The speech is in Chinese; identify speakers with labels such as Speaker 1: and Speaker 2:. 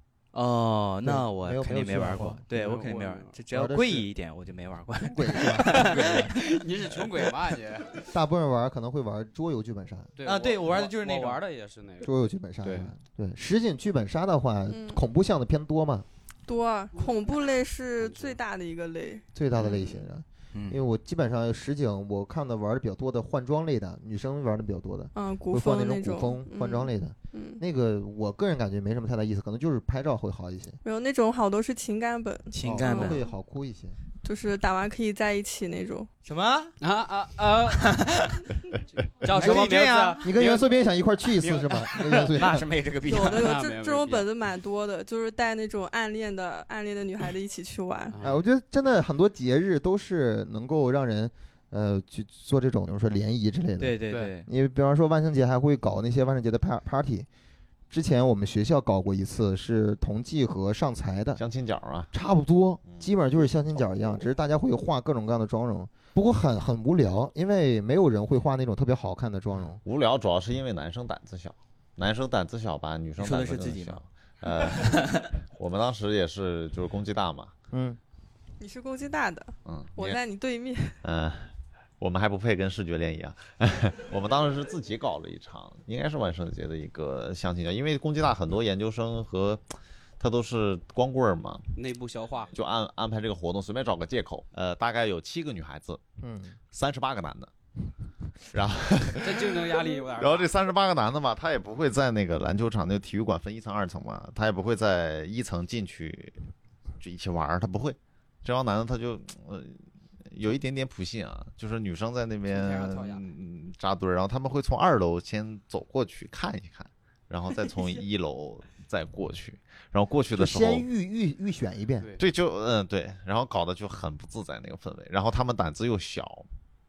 Speaker 1: 哦，
Speaker 2: 对
Speaker 1: 那
Speaker 2: 没有
Speaker 1: 我肯定没
Speaker 2: 没有
Speaker 1: 玩
Speaker 2: 去玩
Speaker 1: 过
Speaker 2: 过，
Speaker 1: 对
Speaker 3: 没
Speaker 1: 我
Speaker 3: 有
Speaker 1: 肯定没
Speaker 3: 我
Speaker 1: 玩
Speaker 3: 没有，
Speaker 1: 这只要
Speaker 2: 玩的
Speaker 1: 贵
Speaker 2: 是
Speaker 1: 一点我就没玩过。
Speaker 2: 贵是吧？
Speaker 3: 觉。你是穷鬼吧你？
Speaker 2: 大部分玩可能会玩桌游剧本杀，
Speaker 3: 对
Speaker 1: 啊对我玩的就是那
Speaker 3: 我
Speaker 1: 种
Speaker 3: 玩的也是那个。
Speaker 2: 桌游剧本杀啊
Speaker 3: 对
Speaker 2: 对实景剧本杀的话
Speaker 4: 嗯，
Speaker 2: 恐怖向的偏多嘛，
Speaker 4: 多啊
Speaker 3: 嗯
Speaker 4: 恐怖类是最大的一个类。
Speaker 2: 最大的类型啊。因 为
Speaker 1: 嗯，
Speaker 2: 我基本上实景我看的玩的比较多的换装类的，女生玩的比较多的，
Speaker 4: 嗯，古
Speaker 2: 会放
Speaker 4: 风
Speaker 2: 那种
Speaker 4: 种
Speaker 2: 古风换装，类的。
Speaker 4: 嗯，嗯
Speaker 2: 那个我个人感觉没什么太大意思，可能就是拍照会好一些，
Speaker 4: 没有那种好多是情感本，
Speaker 1: 情感
Speaker 2: 哦
Speaker 1: 的
Speaker 2: 会好哭一些。
Speaker 4: 就是打完可以在一起那种。
Speaker 1: 什么？
Speaker 3: 啊啊 啊！叫什么
Speaker 1: 还可以这
Speaker 3: 名字啊
Speaker 1: 样？
Speaker 2: 你跟袁素斌想一块儿去一次 是吗？跟袁素斌
Speaker 1: 那是没这个必
Speaker 4: 有
Speaker 1: 要。
Speaker 4: 的有
Speaker 3: 那
Speaker 4: 这
Speaker 3: 没有
Speaker 4: 这种
Speaker 3: 必
Speaker 4: 本子蛮多的，就是带那种暗恋的暗恋的女孩子一起去
Speaker 3: 啊
Speaker 4: 玩。
Speaker 2: 哎，我觉得真的很多节日都是能够让人，呃，去做这种，比如说联谊之类的。，
Speaker 1: 对对
Speaker 3: 对
Speaker 1: 对，
Speaker 2: 因为比方说万圣节还会搞那些万圣节的 par party，之前我们学校搞过一次，是同济和上财的，
Speaker 5: 相亲角啊，
Speaker 2: 差不多，
Speaker 5: 嗯
Speaker 2: 基本上就是相亲角一样，只是大家会画各种各样的妆容，不过很很无聊，因为没有人会画那种特别好看的妆容。
Speaker 5: 无聊主要是因为男生胆子小，男生胆子小吧，女生
Speaker 1: 你说的
Speaker 5: 胆子
Speaker 1: 是自
Speaker 5: 更
Speaker 1: 己吗
Speaker 5: 小。呃， 我们当时也是就是攻击大嘛，
Speaker 2: 嗯，
Speaker 4: 你是攻击大的，
Speaker 5: 嗯，
Speaker 4: 我
Speaker 5: 也
Speaker 4: 在你对面。
Speaker 5: 嗯，我们还不配跟视觉联谊啊！ 我们当时是自己搞了一场，应该是万圣节的一个相亲角，因为工技大很多研究生和他都是光棍儿嘛，
Speaker 3: 内部消化。
Speaker 5: 就安安排这个活动，随便找个借口。呃，大概有七个女孩子，
Speaker 2: 嗯，
Speaker 5: 三十八个男的。
Speaker 3: 这竞争压力有点儿大。
Speaker 5: 然后这三十八个男的嘛，他也不会在那个篮球场那个体育馆分一层二层嘛，他也不会在一层进去就一起玩儿，他不会。这帮男的他就呃有一点点普信啊，就是女生在那边
Speaker 3: 从天上跳下
Speaker 5: 嗯扎堆儿，然后他们会从二楼先走过去看一看，然后再 从一楼再过去，然后过去
Speaker 2: 就
Speaker 5: 的时候
Speaker 2: 先预预预选一遍。
Speaker 3: 对
Speaker 5: 对，就嗯对，然后搞得就很不自在那个氛围，然后他们胆子又小，